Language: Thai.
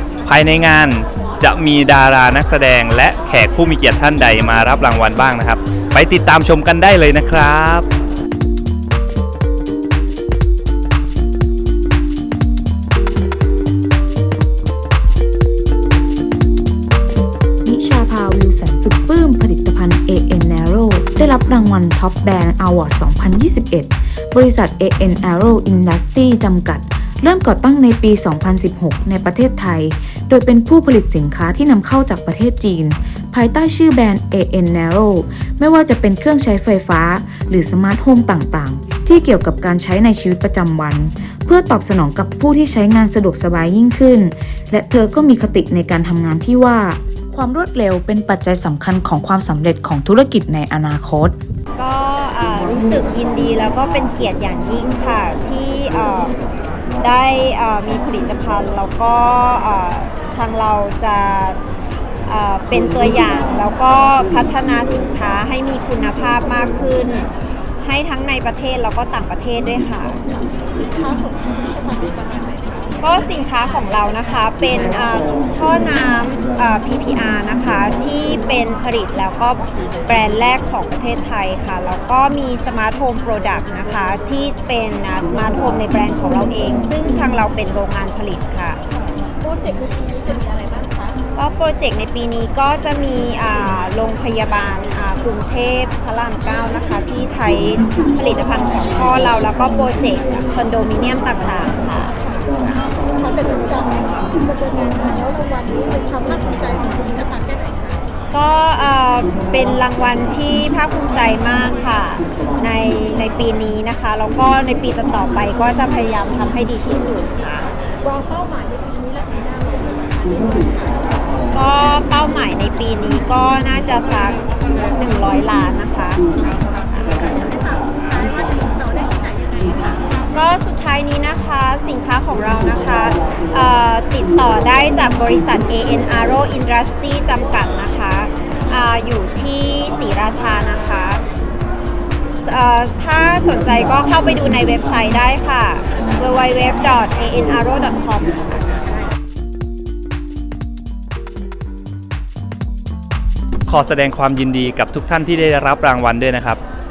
ภายในงานจะมีดารานักแสดงและแขกผู้มีเกียรติท่านใดมารับรางวัลบ้างนะครับ ไปติดตามชมกันได้เลยนะครับ รับรางวัล Top Brand Award 2021 บริษัท AN a r r o Industry จำกัด เริ่มก่อตั้งในปี 2016 ในประเทศไทย โดยเป็นผู้ผลิตสินค้าที่นำเข้าจากประเทศจีน ภายใต้ชื่อแบรนด์ AN a r r o ไม่ว่าจะเป็นเครื่องใช้ไฟฟ้า หรือสมาร์ทโฮมต่างๆ ที่เกี่ยวกับการใช้ในชีวิตประจำวัน เพื่อตอบสนองกับผู้ที่ใช้งานสะดวกสบายยิ่งขึ้น และเธอก็มีคติในการทำงานที่ว่า ความรวดเร็วเป็นปัจจัยสำคัญของความสำเร็จของธุรกิจในอนาคต ก็รู้สึกยินดีแล้วก็เป็นเกียรติอย่างยิ่งค่ะที่ได้มีผลิตภัณฑ์ แล้วก็ทางเราจะเป็นตัวอย่างแล้วก็พัฒนาสินค้าให้มีคุณภาพมากขึ้น ให้ทั้งในประเทศแล้วก็ต่างประเทศด้วยค่ะ ก็สินค้าของเรานะคะเป็นอ่าท่อน้ำอ่า PPR นะคะที่เป็นผลิตแล้วก็แบรนด์แรกของประเทศไทยค่ะ แล้วก็มีสมาร์ทโฮมโปรดักต์นะคะ ที่เป็นสมาร์ทโฮมในแบรนด์ของเราเอง ซึ่งทางเราเป็นโรงงานผลิตค่ะโปรเจกต์ในปีนี้จะมีอะไรบ้างคะก็โปรเจกต์ในปีนี้ก็จะมีอ่าโรงพยาบาลอ่ากรุงเทพพระรามเก้านะคะ ที่ใช้ผลิตภัณฑ์ของพ่อเราแล้วก็โปรเจกต์คอนโดมิเนียมต่างๆค่ะ เขาจะเป็นการดำเนินงานมาแล้วรางวัลนี้เป็นความภาคภูมิใจของคุณนิชพันธ์แค่ไหนคะก็เอ่อเป็นรางวัลที่ภาคภูมิใจมากค่ะในในปีนี้นะคะแล้วก็ในปีต่อๆไปก็จะพยายามทำให้ดีที่สุดค่ะ วางเป้าหมายในปีนี้และปีหน้าเราจะทำอะไรบ้างคะก็เป้าหมายในปีนี้ก็น่าจะสัก 100 ล้านนะคะ สินค้าของเรานะคะติดต่อได้จากบริษัท AN Arrow Industry จำกัดนะคะออยู่ที่ศรีราชานะคะถ้าสนใจก็เข้าไปดูในเว็บไซต์ได้ค่ะ www.anarrow.com ขอแสดงความยินดีกับทุกท่านที่ได้รับรางวัลด้วยนะครับ